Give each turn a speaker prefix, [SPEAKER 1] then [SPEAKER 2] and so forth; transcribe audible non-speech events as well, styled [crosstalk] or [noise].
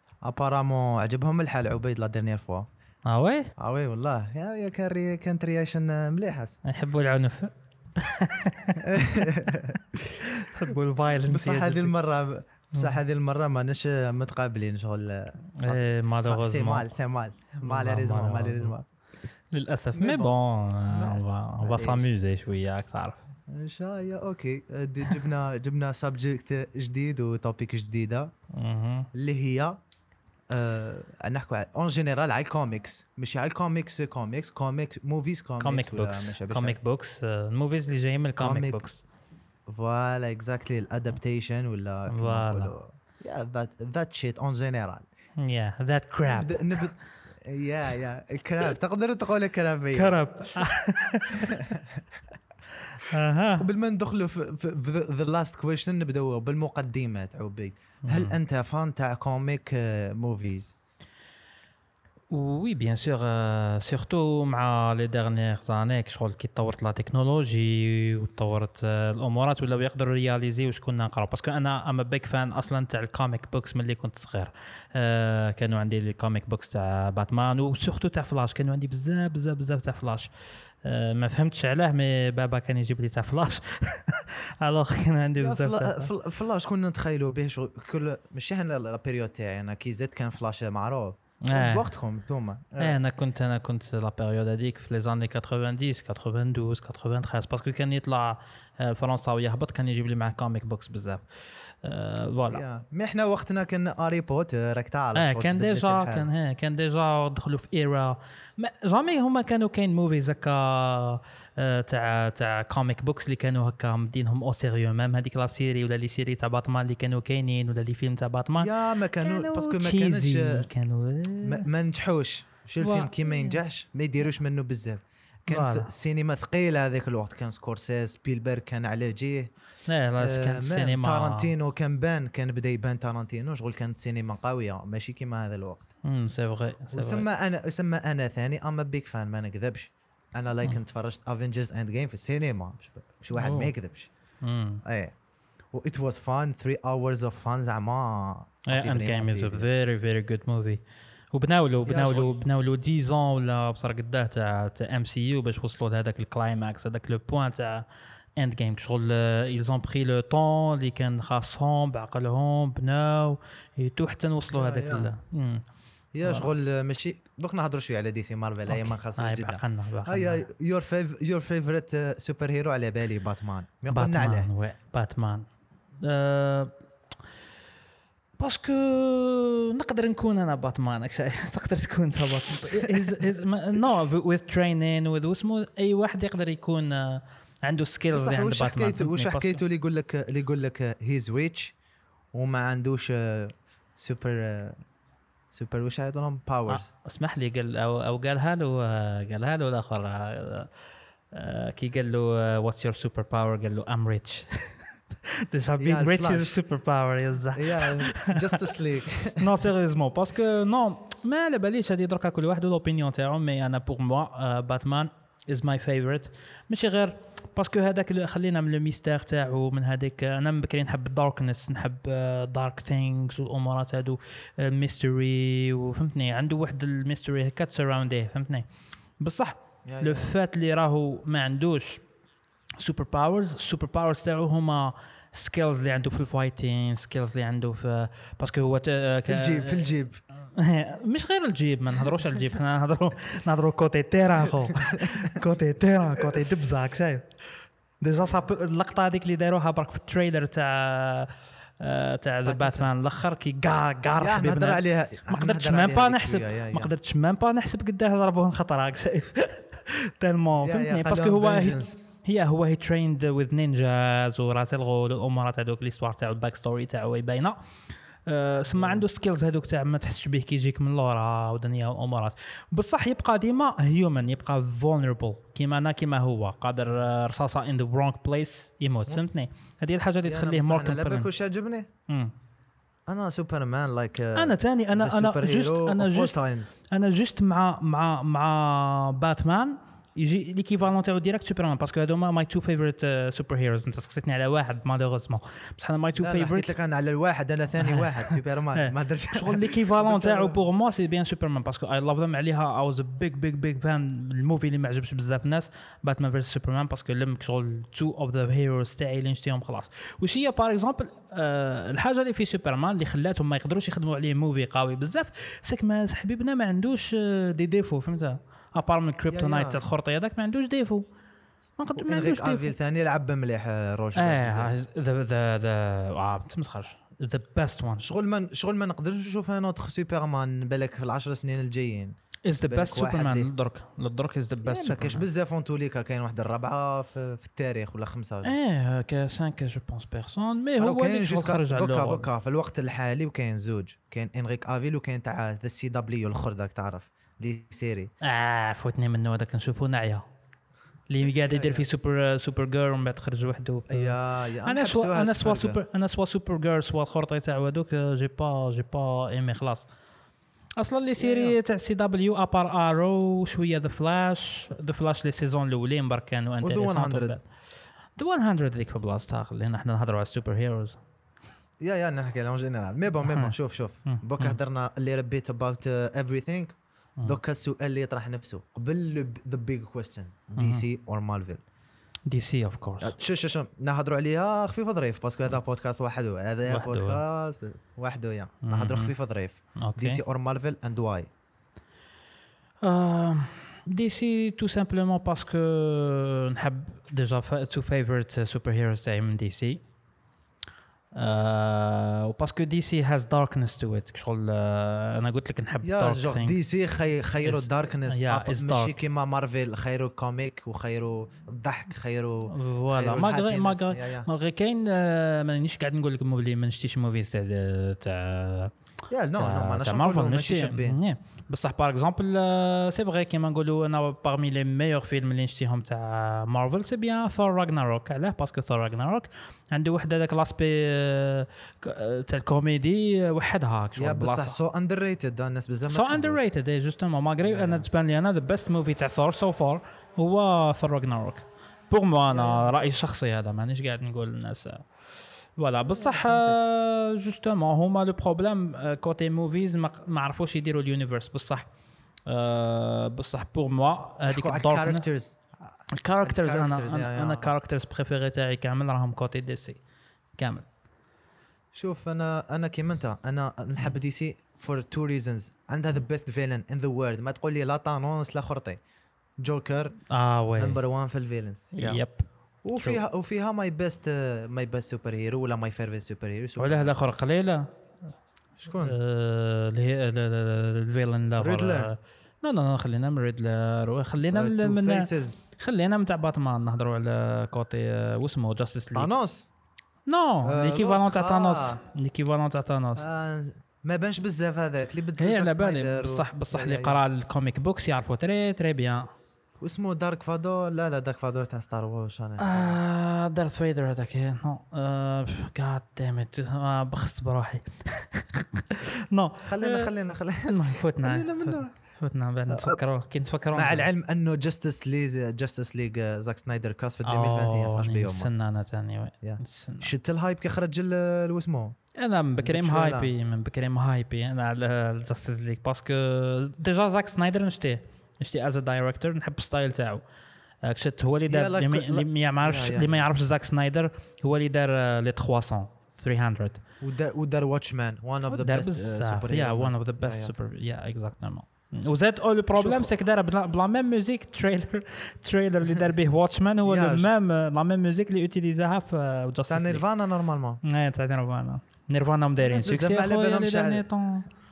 [SPEAKER 1] ابارامون عجبهم الحال عبيد لا ديرنيير فوا
[SPEAKER 2] آه وي؟
[SPEAKER 1] آه وي والله. يا يا كان كانت رياكشن مليحه
[SPEAKER 2] يحبوا العنف. [laughs] يحبوا الفايلنس
[SPEAKER 1] بصح هذه المرة بصح هذه المرة ماناش متقابلين شغل
[SPEAKER 2] إيه،
[SPEAKER 1] سي مال سي مال ماليريزمون ماليريزمون للأسف.
[SPEAKER 2] مي. بون
[SPEAKER 1] ما-
[SPEAKER 2] اون فا. ساموزي شوية راك تعرف.
[SPEAKER 1] إن شاء الله أوكي. جبنا جبنا سبجكت جديد وتوبيك
[SPEAKER 2] جديدة.
[SPEAKER 1] اللي هي آه نحكوا اون جينيرال على الكوميكس مش على الكوميكس كوميكس كوميكس موفيز كوميكس
[SPEAKER 2] كوميك بوكس كوميك بوكس الموفيز اللي جايين من الكوميك
[SPEAKER 1] كوميك.
[SPEAKER 2] بوكس
[SPEAKER 1] فوالا اكزاكتلي الادابتيشن ولا يا ذات ذات شيت اون جينيرال
[SPEAKER 2] يا ذات كراب
[SPEAKER 1] يا يا الكراب تقدر تقول كرابيه
[SPEAKER 2] كراب [laughs] أها.
[SPEAKER 1] قبل ما ندخلوا في ذا لاست كويشن نبداو بالمقدمات عبيد هل أنت فان تاع كوميك موفيز
[SPEAKER 2] وي بيان سور سورتو مع لي ديرنيير زاني شغل كي تطورت لا تكنولوجي وتطورت الامورات ولاو يقدروا رياليزي واش كنا نقراو. باسكو أنا ام بيك فان أصلا تاع الكوميك بوكس ملي كنت صغير. آه كانوا عندي الكوميك بوكس تاع باتمان وسورتو تاع فلاش كانوا عندي بزاف بزاف بزاف تاع فلاش آه ما فهمتش علاه مي بابا كان يجيب لي تاع فلاش الوغ كان عندي بزاف
[SPEAKER 1] فلاش كنا نتخيلوا به شغل كل ماشي أنا لا بيريود تاعي. أنا كي زدت كان فلاش معروف.
[SPEAKER 2] آه.
[SPEAKER 1] بوقتكم انتوما
[SPEAKER 2] إيه أنا كنت أنا كنت لا بيريود هذيك في لي زاني 90 92 93 باسكو كان يطلع آه، فرنسا يهبط كان يجيب لي معاه كوميك بوكس بزاف آه، فوالا.
[SPEAKER 1] يا. مي إحنا وقتنا كان هاري بوتر راك تعرف آه
[SPEAKER 2] كان ديجا. كان ها كان ديجا دخلوا في إيرا. جامي هما كانوا كاين موفيز هكا آه، تاع تاع كوميك بوكس اللي كانوا هكا مدينهم أو سيريو ميم هذيك لا سيري ولا لي سيري تاع باتمان اللي كانوا كاينين ولا لي فيلم تاع باتمان
[SPEAKER 1] يا ما كانوا باسكو ما كانش
[SPEAKER 2] كانوا
[SPEAKER 1] ما, نجحوش. شو الفيلم كي ما ينجحش؟ ما يديروش منه بزاف. كانت
[SPEAKER 2] فوالا.
[SPEAKER 1] السينما ثقيلة هذاك الوقت كان سكورسيز سبيلبرغ كان على جيه. آه،
[SPEAKER 2] كان
[SPEAKER 1] ما-
[SPEAKER 2] السينما
[SPEAKER 1] تارانتينو كان بان كان بدا يبان تارانتينو شغل كانت سينما قوية ماشي كيما هذا الوقت.
[SPEAKER 2] امم سي فغي
[SPEAKER 1] وسمى أنا سمى أنا ثاني اما بيك فان ما نكذبش. أنا لايك
[SPEAKER 2] مم.
[SPEAKER 1] تفرجت افنجرز اند جيم في السينما مش, واحد ما. يكذبش. إيه. و it was fun 3 hours of fun زعما.
[SPEAKER 2] اند جيم از ا. فيري فيري جود موفي وبناو له بناو له
[SPEAKER 1] شغل.
[SPEAKER 2] بناو له 10 ولا بصر قداه تاع تاع ام سي يو باش وصلوا لهذاك الكلايماكس هذاك لو بوان تاع اند جيم شغل ايزون بري لو طون اللي كان خاصهم بعقلهم بناو تو حتى نوصلوا هذاك
[SPEAKER 1] يا. شغل ماشي دوك نهضروا شوية على دي سي مارفل هي ما. خاصش جدا هيا يور فيف يور فيفورت سوبر هيرو على بالي باتمان ما قلنا عليه.
[SPEAKER 2] باتمان باتمان باسكو نقدر نكون أنا باتمان [laughs] تقدر تكون أنت باتمان. نو وذ ترينين وذ اسمه أي واحد يقدر يكون آه، عنده سكيلز
[SPEAKER 1] وش
[SPEAKER 2] باتمان.
[SPEAKER 1] حكيته وش
[SPEAKER 2] فهمتني؟
[SPEAKER 1] حكيته اللي يقول لك اللي يقول لك هيز ريتش وما عندوش سوبر سوبر وش عندهم باورز
[SPEAKER 2] آه، اسمح لي قال أو, أو قالها له آه، قالها له الآخر آه، آه، كي قال له واتس يور سوبر باور قال له ام ريتش [laughs] ديجا بين ريتش از
[SPEAKER 1] الفلاش.
[SPEAKER 2] سوبر باور يزح
[SPEAKER 1] يا جاستس ليج
[SPEAKER 2] نو سيريوزمون باسكو نو ما على باليش هذه دركا كل واحد لوبينيون تاعو مي أنا بور موا باتمان از ماي فيفورت ماشي غير باسكو هذاك خلينا من الميستير تاعو من هذيك أنا من بكري نحب الداركنس نحب دارك ثينكس والامورات هادو ميستري وفهمتني عنده واحد الميستري هكا تسراونديه فهمتني بصح لو فات اللي راهو ما عندوش سوبر باورز السوبر باورز تاعو هما سكيلز اللي عنده في الفايتين سكيلز اللي عنده في باسكو هو تا-
[SPEAKER 1] في الجيب في الجيب. [laughs]
[SPEAKER 2] مش غير الجيب ما نهضروش على الجيب حنا نهضروا نهضروا كوتي تيران خو. كوتي تيران كوتي دبزة هاك شايف ديجا اللقطة هذيك اللي داروها برك في التريلر تاع آه، تاع ذا
[SPEAKER 1] باتمان.
[SPEAKER 2] الأخر كي كاع كاع.
[SPEAKER 1] نهضر عليها.
[SPEAKER 2] ما قدرتش ميم با نحسب. ما قدرتش ميم با نحسب قداه ضربوه خطر هاك شايف [laughs] تالمون فهمتني؟ باسكو هو هي- هو هي تريند وذ نينجاز وراس الغول والامورات هذوك ليستوار تاعو الباك ستوري تاعو هي باينة. أه سما عنده سكيلز هذوك تاع ما تحسش به كي يجيك من لورا ودنيا وامورات بصح يبقى ديما هيومن يبقى فولنربل كيما أنا كيما هو قادر آه، رصاصة ان ذا wrong بليس يموت فهمتني؟ هذه الحاجة اللي تخليه مور
[SPEAKER 1] أنا لا بالك واش عجبني أنا سوبرمان لايك
[SPEAKER 2] أنا تاني أنا أنا جوست أنا جوست أنا جوست مع مع مع باتمان يجي ليكيفالون تاعو ديريكت سوبرمان باسكو هادوما ماي تو فيفورت سوبر هيروز انت سقسيتني على واحد مالوغوزمون بصح أنا ماي تو فيفورت
[SPEAKER 1] لك أنا على الواحد أنا ثاني [laughs] واحد سوبرمان [laughs] ما درتش
[SPEAKER 2] شغل ليكيفالون [laughs] تاعو بوغ موا سي بيان سوبرمان باسكو اي لاف ذم عليها. اي واز بيج بيج بيج فان الموفي اللي ما عجبش بزاف الناس باتمان فيرس سوبرمان باسكو لم شغل تو اوف ذا هيروز تاعي اللي نشتيهم خلاص. وش هي باغ اكزومبل الحاجة اللي في سوبرمان اللي خلاتهم ما يقدروش يخدموا عليه موفي قوي بزاف سك ما حبيبنا ما عندوش آه، دي ديفو فهمت؟ ابار من كريبتونايت الخرطي هذاك ما عندوش ديفو. ما قد ما عندوش ديفو.
[SPEAKER 1] ثاني لعب مليح آه، روش
[SPEAKER 2] آه ذا ذا ذا تمسخرش. ذا بيست وان
[SPEAKER 1] شغل ما شغل ما نقدرش نشوف أنا نوتخ سوبرمان بالك في العشر سنين الجايين.
[SPEAKER 2] از ذا بيست سوبرمان. للدرك للدرك از ذا
[SPEAKER 1] ما
[SPEAKER 2] بيست
[SPEAKER 1] كاينش بزاف اون توليكا كاين واحد الرابعة في, في التاريخ ولا خمسة.
[SPEAKER 2] إيه ك 5 جو بونس بيرسون مي هو
[SPEAKER 1] كاين
[SPEAKER 2] خرج على
[SPEAKER 1] دوكا. دوكا في الوقت الحالي وكاين زوج. كاين انريك آفيل وكاين تاع ذا سي دبليو الآخر ذاك تعرف. لي سيري.
[SPEAKER 2] آه فوتني منه هذاك نشوفه نعيا. اللي قاعد يدير في سوبر سوبر جير ومن بعد خرج وحده.
[SPEAKER 1] يا يا أنا
[SPEAKER 2] سوا أنا سوا
[SPEAKER 1] سوبر.
[SPEAKER 2] سوبر أنا سوا سوبر جير سوا الخرطي تاعو هذوك جي با جي با إيمي خلاص. أصلا لي سيري تاع سي دبليو ابار آرو شوية ذا فلاش ذا فلاش لي سيزون الأولين برك كانوا انتريسون
[SPEAKER 1] 100.
[SPEAKER 2] ذا 100 ذيك في بلاصتها خلينا إحنا نهضروا على السوبر هيروز.
[SPEAKER 1] يا يا نحكي اون جينيرال مي بون مي بون شوف شوف. دوك. هضرنا اللي ربيت اباوت everything.
[SPEAKER 2] مم.
[SPEAKER 1] دوك السؤال اللي يطرح نفسه قبل ذا بيج كويستشن دي. سي اور مارفل
[SPEAKER 2] دي سي اوف كورس
[SPEAKER 1] شو شو شو نهضروا عليها خفيف ظريف باسكو هذا بودكاست وحده هذا. بودكاست وحده يا. نهضروا خفيف ظريف دي سي اور مارفل اند واي
[SPEAKER 2] دي سي تو سامبلومون باسكو نحب ديجا تو فيفورت سوبر هيروز تاعي من دي سي وباسكو دي سي هاز داركنس تو ات شغل آه، أنا قلت لك نحب
[SPEAKER 1] يا جوغ دي سي خي خيروا الداركنس ماشي
[SPEAKER 2] dark.
[SPEAKER 1] كيما مارفل خيروا كوميك وخيروا الضحك خيروا
[SPEAKER 2] فوالا
[SPEAKER 1] يا.
[SPEAKER 2] ماغري كاين آه، مانيش قاعد نقول لك ما نشتيش موفيز تاع تاع
[SPEAKER 1] يا نو نو نقولوا ماشي شابين.
[SPEAKER 2] بصح باغ اكزومبل سي فغي كيما نقولوا أنا باغمي لي ميور فيلم اللي نشتيهم تاع مارفل سي بيان ثور راجناروك علاه؟ باسكو ثور راجناروك عنده واحد هذاك لاسبي تاع الكوميدي وحدها
[SPEAKER 1] يا بصح سو اندر ريتد الناس بزاف
[SPEAKER 2] سو. اندر ريتد جوستومون ماغري
[SPEAKER 1] أنا.
[SPEAKER 2] تبان لي أنا ذا بيست موفي تاع ثور سو فار هو ثور راجناروك بوغ مو
[SPEAKER 1] أنا.
[SPEAKER 2] رأيي الشخصي هذا مانيش قاعد نقول للناس فوالا بصح. جوستومون هما لو بروبليم كوتي موفيز ما عرفوش يديروا اليونيفرس بصح بصح بوغ موا هذيك
[SPEAKER 1] الكاركترز
[SPEAKER 2] الكاركترز أنا
[SPEAKER 1] الكاركترز،
[SPEAKER 2] أنا
[SPEAKER 1] يا.
[SPEAKER 2] كاركترز بريفيري تاعي كامل راهم كوتي دي سي كامل
[SPEAKER 1] شوف أنا أنا كيما أنت أنا نحب دي سي فور تو ريزونز عندها ذا بيست فيلن ان ذا وورد ما تقول لي لا طانوس لا خرطي. جوكر
[SPEAKER 2] آه وي.
[SPEAKER 1] نمبر 1 في الفيلنز
[SPEAKER 2] يب
[SPEAKER 1] وفيها وفيها ماي بيست ماي بيست سوبر هيرو ولا ماي فيرفيت سوبر هيرو
[SPEAKER 2] وعلاه الآخر قليلة.
[SPEAKER 1] شكون؟
[SPEAKER 2] آه، اللي هي ال- ال- الفيلن لا
[SPEAKER 1] ريدلر.
[SPEAKER 2] لا لا خلينا من ريدلر وخلينا من,
[SPEAKER 1] تو
[SPEAKER 2] من
[SPEAKER 1] فيسز
[SPEAKER 2] خلينا من تاع باتمان نهضروا على كوتي آه، واسمه جاستس ليج
[SPEAKER 1] طانوس
[SPEAKER 2] نو
[SPEAKER 1] آه،
[SPEAKER 2] ليكيفالون تاع تانوس
[SPEAKER 1] آه.
[SPEAKER 2] ليكيفالون تاع تانوس
[SPEAKER 1] آه، ما بانش بزاف هذاك اللي بدل
[SPEAKER 2] هي على بالي بصح بصح اللي. قرا الكوميك بوكس يعرفوا تري تري بيان.
[SPEAKER 1] واسمه دارك فادور لا لا دارك فادور تاع ستار وورز أنا.
[SPEAKER 2] آه دارث فيدر هذاك هي نو. جاد دام ات بخست بروحي. [laughs] نو.
[SPEAKER 1] خلينا خلينا خلينا. [laughs]
[SPEAKER 2] فوتنا
[SPEAKER 1] خلينا منه.
[SPEAKER 2] فوتنا بعد نتفكروا كي نتفكروا
[SPEAKER 1] مع العلم أنه جاستس ليج جاستس ليج زاك سنايدر كاس في 2021
[SPEAKER 2] أوه،
[SPEAKER 1] فاش بيوم
[SPEAKER 2] نستنى أنا ثاني.
[SPEAKER 1] شفت الهايب كي خرج ال- ال- واسمه؟
[SPEAKER 2] أنا من بكري. مهايبي من بكري مهايبي أنا على جاستس ليج باسكو ديجا زاك سنايدر نشتيه نشتي از دايركتور نحب الستايل تاعو. آه، شفت هو اللي دار اللي ما- يعرفش اللي ما. يعرفش زاك سنايدر هو اللي دار آه، لي 300 300
[SPEAKER 1] ودار واتشمان وان اوف ذا بيست سوبر
[SPEAKER 2] يا وان اوف ذا بيست سوبر يا اكزاكتومون وزاد أو لو بروبليم. سيك دار بلا ميم ميوزيك تريلر تريلر اللي دار به واتشمان هو لو ميم لا ميم ميوزيك اللي اوتيليزاها في جاستس
[SPEAKER 1] تاع نيرفانا نورمالمون
[SPEAKER 2] إيه تاع نيرفانا نيرفانا مدايرين. سوكسي
[SPEAKER 1] ما على بالهم